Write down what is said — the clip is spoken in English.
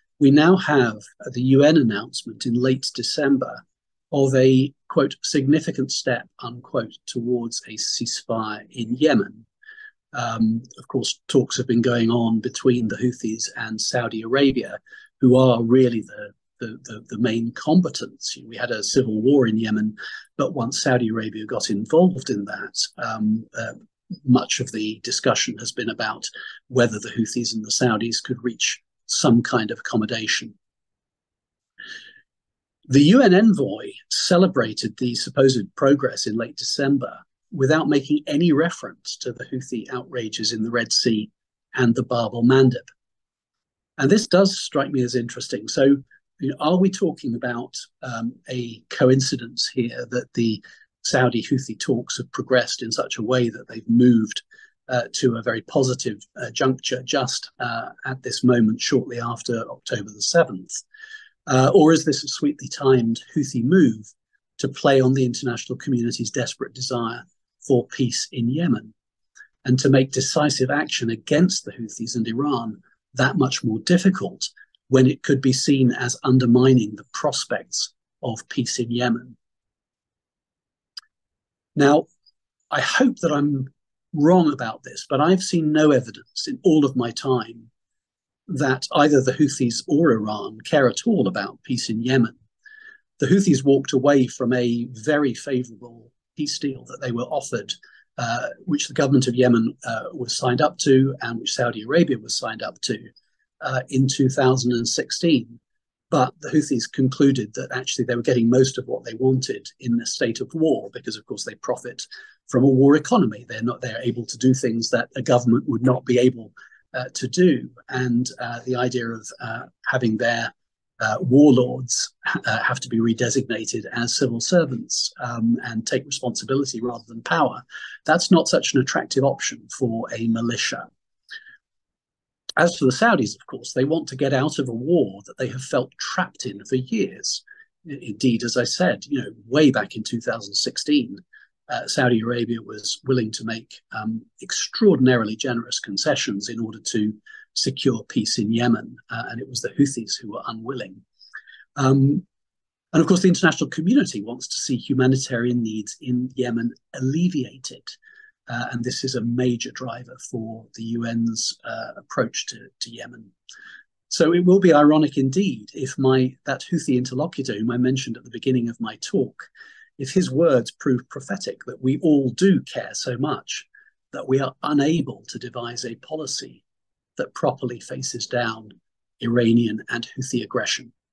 we now have the UN announcement in late December of a quote significant step unquote towards a ceasefire in Yemen. Um, of course, talks have been going on between the Houthis and Saudi Arabia, who are really the the, the, the, main combatants. We had a civil war in Yemen, but once Saudi Arabia got involved in that, um, uh, much of the discussion has been about whether the Houthis and the Saudis could reach some kind of accommodation. The UN envoy celebrated the supposed progress in late December without making any reference to the Houthi outrages in the Red Sea and the Bab el Mandeb. And this does strike me as interesting. So, you know, are we talking about um, a coincidence here that the Saudi Houthi talks have progressed in such a way that they've moved uh, to a very positive uh, juncture just uh, at this moment, shortly after October the 7th? Uh, or is this a sweetly timed Houthi move to play on the international community's desperate desire for peace in Yemen and to make decisive action against the Houthis and Iran that much more difficult when it could be seen as undermining the prospects of peace in Yemen? Now, I hope that I'm wrong about this, but I've seen no evidence in all of my time that either the Houthis or Iran care at all about peace in Yemen. The Houthis walked away from a very favorable peace deal that they were offered, uh, which the government of Yemen uh, was signed up to and which Saudi Arabia was signed up to uh, in 2016. But the Houthis concluded that actually they were getting most of what they wanted in the state of war because, of course, they profit from a war economy. They're not they're able to do things that a government would not be able uh, to do. And uh, the idea of uh, having their uh, warlords uh, have to be redesignated as civil servants um, and take responsibility rather than power, that's not such an attractive option for a militia. As for the Saudis, of course, they want to get out of a war that they have felt trapped in for years. Indeed, as I said, you know, way back in 2016, uh, Saudi Arabia was willing to make um, extraordinarily generous concessions in order to secure peace in Yemen, uh, and it was the Houthis who were unwilling. Um, and of course, the international community wants to see humanitarian needs in Yemen alleviated. Uh, and this is a major driver for the UN's uh, approach to, to Yemen. So it will be ironic indeed if my that Houthi interlocutor, whom I mentioned at the beginning of my talk, if his words prove prophetic that we all do care so much that we are unable to devise a policy that properly faces down Iranian and Houthi aggression.